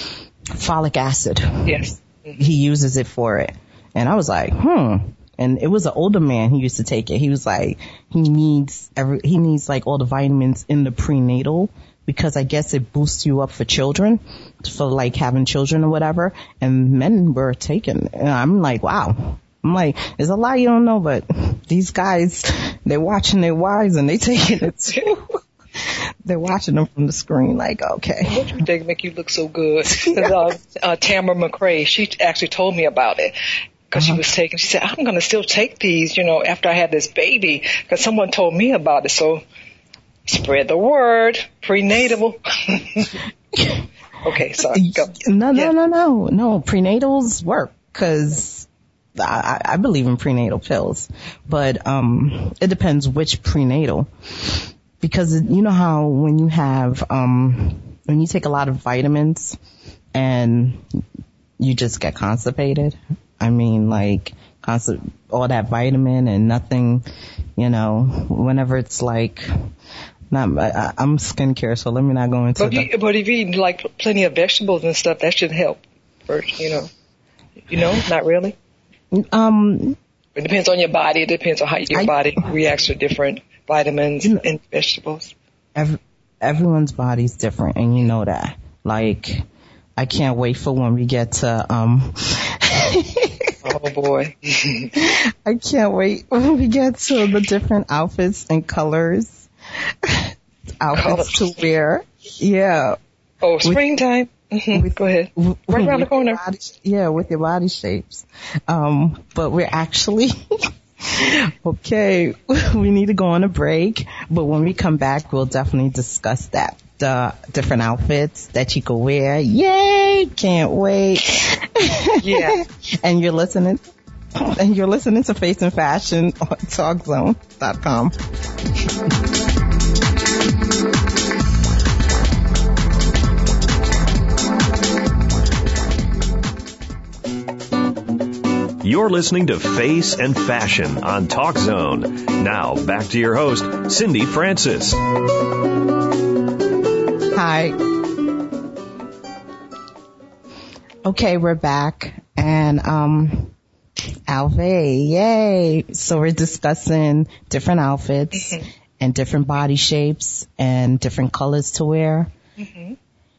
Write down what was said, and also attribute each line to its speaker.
Speaker 1: folic acid.
Speaker 2: Yes.
Speaker 1: He uses it for it. And I was like, hmm. And it was an older man who used to take it. He was like, he needs every, he needs like all the vitamins in the prenatal because I guess it boosts you up for children, for like having children or whatever. And men were taking, and I'm like, wow. I'm like, there's a lot you don't know, but these guys, they're watching their wives and they taking it too. they're watching them from the screen like, okay.
Speaker 2: What you think make you look so good? uh, uh, Tamara McCrae, she actually told me about it. Cause she was taking, she said, I'm gonna still take these, you know, after I had this baby. Cause someone told me about it. So spread the word. Prenatal. okay, sorry. Go.
Speaker 1: No, no,
Speaker 2: Yeah.
Speaker 1: no, no, no. Prenatals work because I, I believe in prenatal pills, but um, it depends which prenatal. Because you know how when you have um, when you take a lot of vitamins and you just get constipated. I mean, like consti- all that vitamin and nothing. You know, whenever it's like. Not, I, I'm skincare, so let me not go into
Speaker 2: But, you, but if you eat like plenty of vegetables and stuff, that should help. First, you know. You know, not really.
Speaker 1: um,
Speaker 2: It depends on your body. It depends on how your
Speaker 1: I-
Speaker 2: body reacts to different vitamins
Speaker 1: You know-
Speaker 2: and vegetables.
Speaker 1: ev- everyone's body's different and you know that. Like, I can't wait for when we get to, um,
Speaker 2: Oh boy.
Speaker 1: I can't wait when we get to the different outfits and colors, outfits to wear. Yeah.
Speaker 2: Oh, springtime. hmm Go ahead. Right around the corner.
Speaker 1: body- yeah, with your body shapes. Um, but we're actually, okay, we need to go on a break, but when we come back, we'll definitely discuss that. The different outfits that you could wear. Yay! Can't wait.
Speaker 2: Yeah.
Speaker 1: and you're listening, and you're listening to Face and Fashion on TalkZone.com.
Speaker 3: You're listening to Face and Fashion on Talk Zone. Now, back to your host, Cindy Francis.
Speaker 1: Hi. Okay, we're back. And, um, Alve, yay. So we're discussing different outfits mm-hmm. and different body shapes and different colors to wear. Mm-hmm.